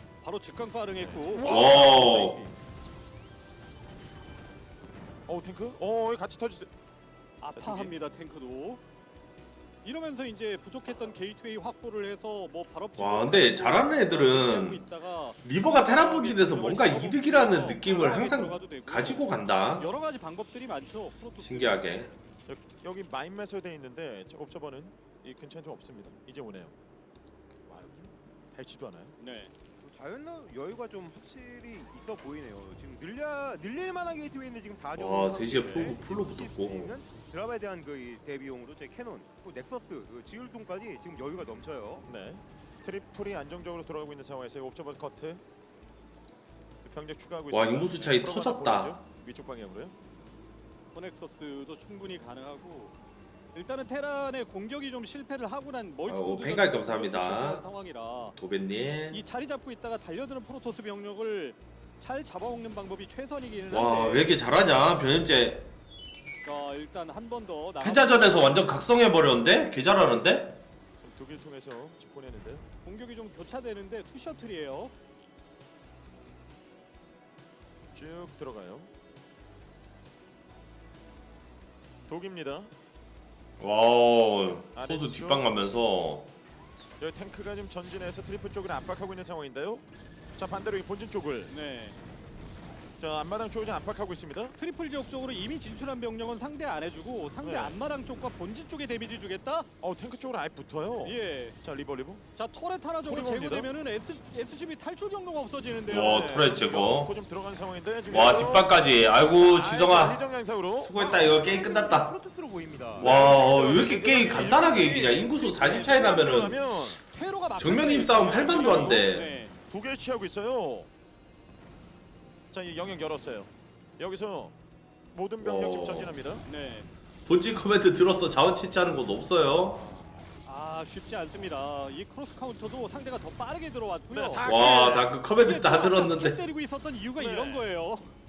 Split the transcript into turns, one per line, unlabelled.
바로 즉각 반응했고
와
어 탱크? 어 여기 같이 터지.
아파합니다 탱크도. 이러면서 이제 부족했던 게이트웨이 확보를 해서 뭐 바로
와 근데 잘하는 애들은
있다가
리버가 테란 본진에서 뭔가 이득이라는 느낌을
들어가도
항상. 가지고 간다.
여러 가지 방법들이 많죠.
신기하게.
여- 여기 마인 매설돼 있는데 저 옵저버는 이 근처에 좀 없습니다. 이제 오네요. 와 여기 밟지도 않아요.
네.
자연나 여유가 좀 확실히 있어 보이네요. 지금 늘려 늘릴 만한 게이트웨이는 지금 다
와,
정리하고
3시에
있는데
풀- 풀로 붙었고.
드랍에 대한 그이 대비용으로 제 캐논, 또 넥서스, 그 지율동까지 지금 여유가 넘쳐요.
네. 트리플이 안정적으로 돌아가고 있는 상황에서 옵저버 커트. 병력 추가하고
와,
있습니다.
인구수 차이
프로가
터졌다.
보이죠? 위쪽 방향으로요.
코넥서스도 충분히 가능하고 일단은 테란의 공격이 좀 실패를 하고 난 멀티
아이고,
모드가
팬가입
좀
감사합니다.
상황이라
도배님.
이 자리 잡고 있다가 달려드는 프로토스 병력을 잘 잡아먹는 방법이 최선이기는 한데
와왜 이렇게 잘하냐 변현재
자, 일단 한 번더
패자전에서 완전 각성해 버렸는데 개 잘하는데
독일 통해서 집 보내는데요.
공격이 좀 교차되는데 투 셔틀이에요.
쭉 들어가요. 독입니다.
와
아래
소수
쪽.
뒷방 가면서
여기 탱크가 지금 전진해서 트리플 쪽을 압박하고 있는 상황인데요. 자 반대로 이 본진 쪽을
네.
자 앞마당 쪽을 좀 압박하고 있습니다.
트리플 지역 쪽으로 이미 진출한 병력은 상대 안 해주고 상대
네.
안마랑 쪽과 본진 쪽에 데미지 주겠다.
어 탱크 쪽으로 아예 붙어요.
예.
자 리버 리버.
자 터렛 하나 정도. 제거되면은 S, SCB 탈출 경로가 없어지는데요.
와
네.
터렛 제거
좀 들어간 상황인데 지금
와 뒷방까지 아이고 지성아
희정 양상으로
수고했다 이거 게임 끝났다
프로토스로 보입니다.
와왜 이렇게 게임 간단하게 이기냐 인구수 40 차이 나면은 정면 힘싸움 할 만도 한데.
네.
독일 취하고 있어요. 자 이 영역 열었어요. 여기서 모든 병력 지금
와.
전진합니다.
네.
본진 커맨드 들었어 자원 채취하는 곳 없어요
아 쉽지 않습니다. 이 크로스 카운터도 상대가 더 빠르게 들어왔고요.
네, 다-
와 나그 커맨드
다킬
들었는데
때리고 있었던 이유가
네.
이런 거예요.